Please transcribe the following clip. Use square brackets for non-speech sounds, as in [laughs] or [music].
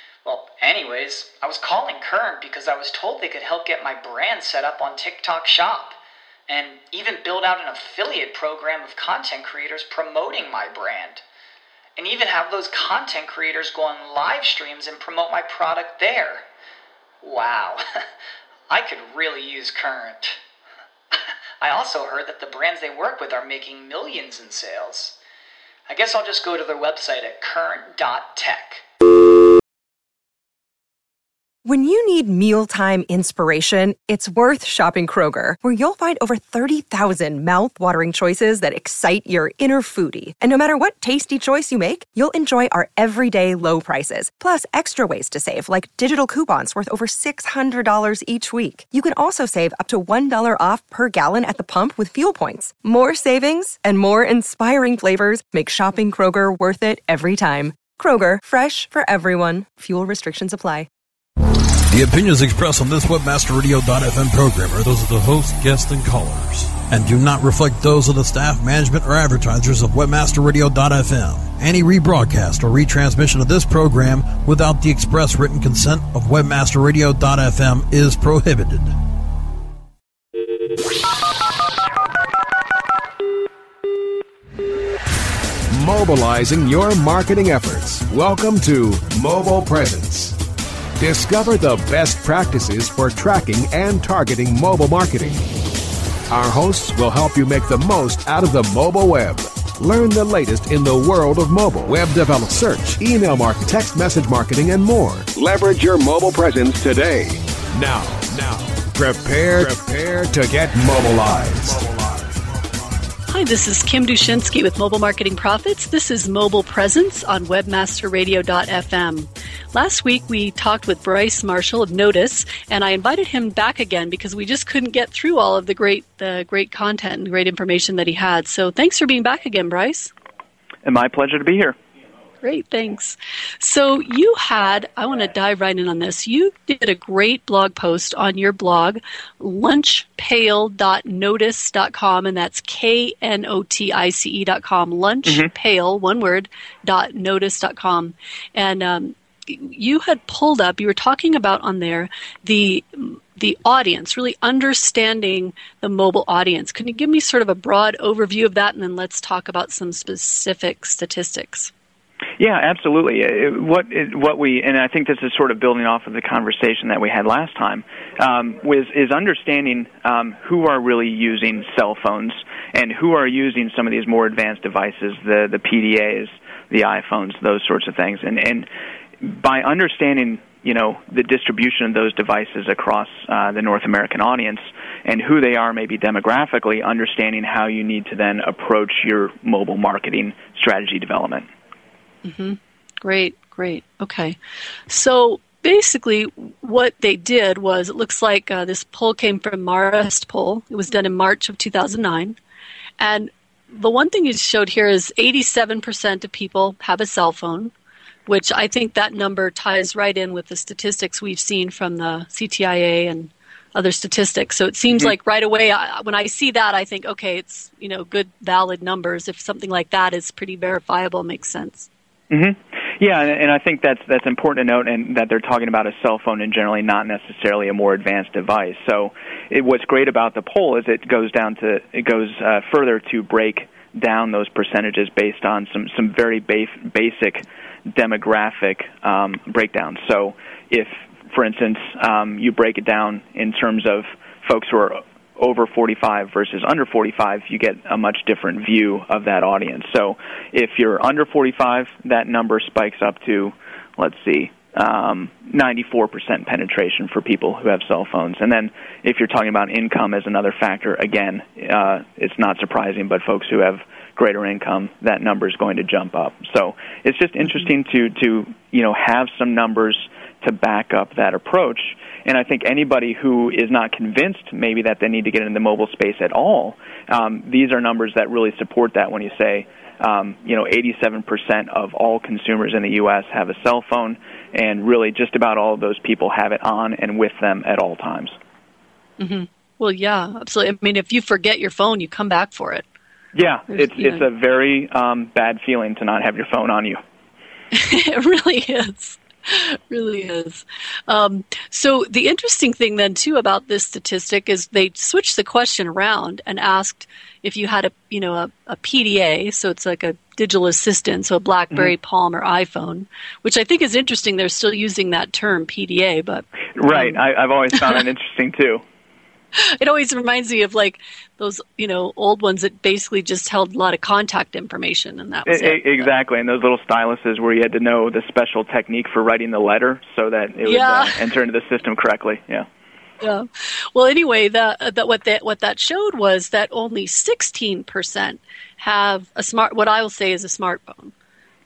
Well, anyways, I was calling Current because I was told they could help get my brand set up on TikTok Shop and even build out an affiliate program of content creators promoting my brand. And even have those content creators go on live streams and promote my product there. Wow, [laughs] I could really use Current. [laughs] I also heard that the brands they work with are making millions in sales. I guess I'll just go to their website at current.tech. When you need mealtime inspiration, it's worth shopping Kroger, where you'll find over 30,000 mouthwatering choices that excite your inner foodie. And no matter what tasty choice you make, you'll enjoy our everyday low prices, plus extra ways to save, like digital coupons worth over $600 each week. You can also save up to $1 off per gallon at the pump with fuel points. More savings and more inspiring flavors make shopping Kroger worth it every time. Kroger, fresh for everyone. Fuel restrictions apply. The opinions expressed on this WebmasterRadio.fm program are those of the host, guests, and callers, and do not reflect those of the staff, management, or advertisers of WebmasterRadio.fm. Any rebroadcast or retransmission of this program without the express written consent of WebmasterRadio.fm is prohibited. Mobilizing your marketing efforts. Welcome to Mobile Presence. Discover the best practices for tracking and targeting mobile marketing. Our hosts will help you make the most out of the mobile web. Learn the latest in the world of mobile, web development, search, email marketing, text message marketing, and more. Leverage your mobile presence today. Now, now, prepare, prepare to get mobilized. Hi, this is Kim Dushinski with Mobile Marketing Profits. This is Mobile Presence on WebmasterRadio.fm. Last week we talked with Bryce Marshall of Knotice, and I invited him back again because we just couldn't get through all of the great, the great content and great information that he had. So thanks for being back again, Bryce. And my pleasure to be here. Great, thanks. So you had, I want to dive right in on this. You did a great blog post on your blog, lunchpail.knotice.com, and that's K N O T I C E.com, lunchpail, mm-hmm. one word, dot knotice.com. And um, you had pulled up, you were talking about on there the the audience, really understanding the mobile audience. Can you give me sort of a broad overview of that, and then let's talk about some specific statistics? Yeah, absolutely. What what we and I think this is sort of building off of the conversation that we had last time um, was is understanding um, who are really using cell phones and who are using some of these more advanced devices, the the PDAs, the iPhones, those sorts of things, and and by understanding you know the distribution of those devices across uh, the North American audience and who they are maybe demographically, understanding how you need to then approach your mobile marketing strategy development. Mm-hmm. Great, great. Okay. So basically, what they did was it looks like uh, this poll came from Marist poll. It was done in March of 2009. And the one thing you showed here is 87% of people have a cell phone, which I think that number ties right in with the statistics we've seen from the CTIA and other statistics. So it seems mm-hmm. like right away I, when I see that, I think, okay, it's you know good, valid numbers. If something like that is pretty verifiable, makes sense. Mm-hmm. Yeah, and, and I think that's that's important to note, and that they're talking about a cell phone and generally not necessarily a more advanced device. So, it, what's great about the poll is it goes down to it goes uh, further to break down those percentages based on some some very base, basic demographic um, breakdowns. So, if for instance um, you break it down in terms of folks who are over 45 versus under 45, you get a much different view of that audience. So if you're under 45, that number spikes up to, let's see, um, 94% penetration for people who have cell phones. And then if you're talking about income as another factor, again, uh, it's not surprising, but folks who have greater income, that number is going to jump up. So it's just interesting to, to you know, have some numbers to back up that approach. And I think anybody who is not convinced maybe that they need to get into the mobile space at all, um, these are numbers that really support that when you say, um, you know, 87% of all consumers in the U.S. have a cell phone, and really just about all of those people have it on and with them at all times. Mm-hmm. Well, yeah, absolutely. I mean, if you forget your phone, you come back for it. Yeah, There's, it's it's know. a very um, bad feeling to not have your phone on you. [laughs] it really is. [laughs] really is. Um, so the interesting thing then too about this statistic is they switched the question around and asked if you had a you know a, a PDA, so it's like a digital assistant, so a BlackBerry, mm-hmm. Palm, or iPhone, which I think is interesting. They're still using that term PDA, but right. Um, I, I've always found it [laughs] interesting too. [laughs] it always reminds me of like those you know old ones that basically just held a lot of contact information and that was it, it. exactly. And those little styluses where you had to know the special technique for writing the letter so that it would uh, [laughs] enter into the system correctly. Yeah. Yeah. Well anyway that that what that what that showed was that only 16% have a smart what i will say is a smartphone